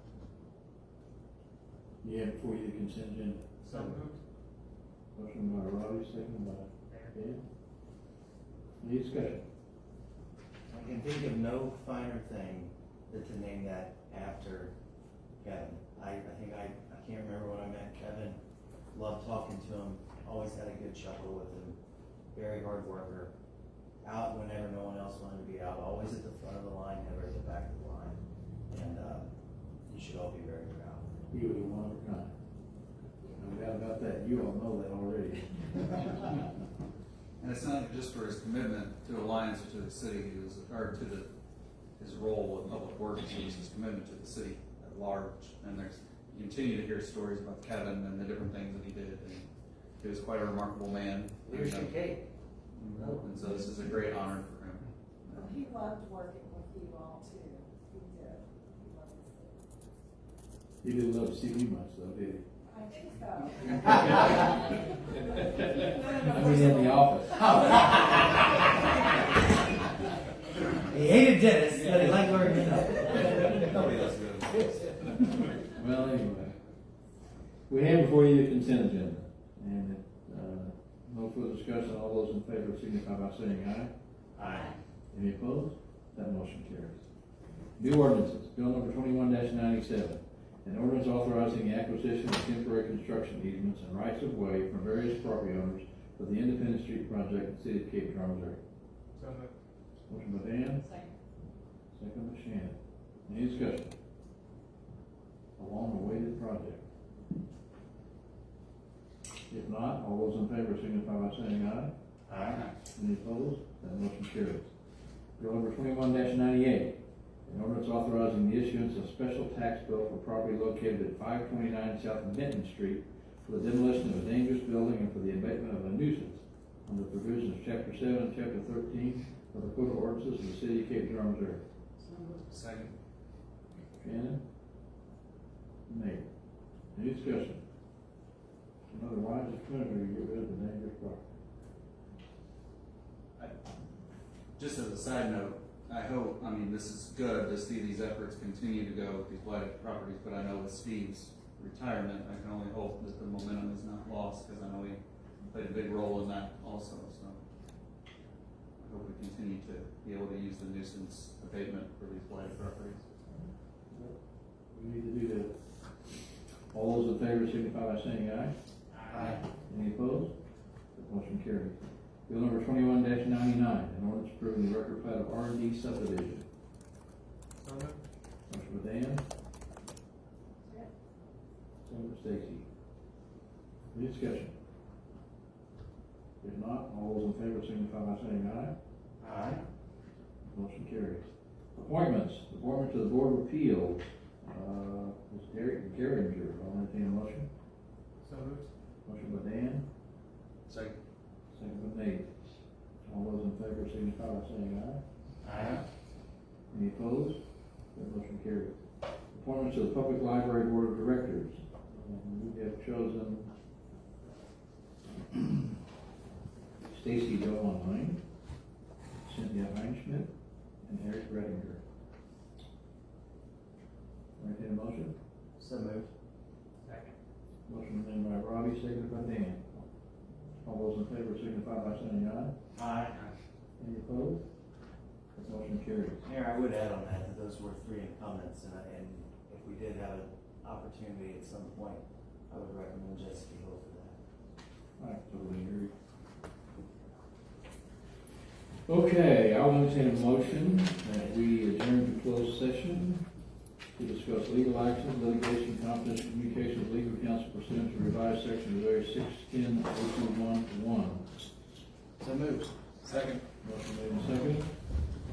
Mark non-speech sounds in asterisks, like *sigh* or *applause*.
Yeah, before you consent agenda. So moved. Motion by Robbie, second by Dan. Any discussion? I can think of no finer thing than to name that after Kevin. I, I think I, I can't remember when I met Kevin, loved talking to him, always had a good chuckle with him, very hard worker. Out whenever no one else wanted to be out, always at the front of the line, never at the back of the line. And, uh, you should all be very proud. You were the one of a kind. No doubt about that, you all know that already. *laughs* And it's not just for his commitment to Alliance or to the city, he was, or to the, his role with Public Works, it was his commitment to the city at large. And there's, you continue to hear stories about Kevin and the different things that he did, and he was quite a remarkable man. Here's your cake. And so this is a great honor for him. He loved working with you all too. He He did. He loved it. didn't love to see me much though, did I think so. he? I mean, *laughs* in the office. *laughs* He hated Dennis, but he liked learning enough. Nobody else goes. Well, anyway, we have before you the consent agenda, and, uh, no further discussion, all those in favor signify by saying aye. Aye. Any opposed? That motion carries. New ordinances, bill number twenty-one ninety-seven. An ordinance authorizing the acquisition of temporary construction easements and rights of way from various property owners for the Independence Street project in the city of Cape Girardeau, Missouri. So moved. Motion by Dan, Second. second by Shannon. Any discussion? A long-awaited project. If not, all those in favor signify by saying aye. Aye. Any opposed? That motion carries. Bill number twenty-one ninety-eight, an ordinance authorizing the issuance of special tax bill for property located at five twenty-nine South Benton Street for the demolition of a dangerous building and for the abatement of a nuisance under provisions of chapter seven and chapter thirteen of the Code of Ordinances of the City of Cape Girardeau, Missouri. Second. Shannon? Nate? Any discussion? Another wise determination to get rid of the dangerous property. Just as a side note, I hope, I mean, this is good to see these efforts continue to go with these blighted properties, but I know with Steve's retirement, I can only hope that the momentum is not lost, because I know he played a big role in that also, so. I hope we continue to be able to use the nuisance abatement for these blighted properties. We need to do that. All those in favor signify by saying aye. Aye. Any opposed? That motion carries. Bill number twenty-one ninety-nine, an ordinance approving the record plat of R and D subdivision. So moved. Motion by Dan, Second. second by Stacy. Any discussion? If not, all those in favor signify by saying aye. Aye. Motion carries. Appointments, appointment to the Board of Appeals, uh, is Derek Geringer, I'll entertain a motion. So moved. Motion by Dan, Second. Second by Nate. All those in favor signify by saying aye. Aye. Any opposed? That motion carries. Appointments to the Public Library Board of Directors. And We have chosen *clears throat* Stacy Doe online, Cynthia Heinschmidt, and Eric Redinger. Entertain a motion? So moved. Second. Motion made by Robbie, seconded by Dan. All those in favor signify by saying aye. Aye. Any opposed? That motion carries. Mayor, I would add on that, that those were three incumbents, and, I- and if we did have an opportunity at some point, I would recommend Jessica Hill for that. I totally agree. Okay, I'll entertain a motion that we adjourn to closed session to discuss legal action, litigation, confidential communication with legal counsel pursuant to revised section of Missouri six ten oh two one one. So moved. Second. Motion made and seconded.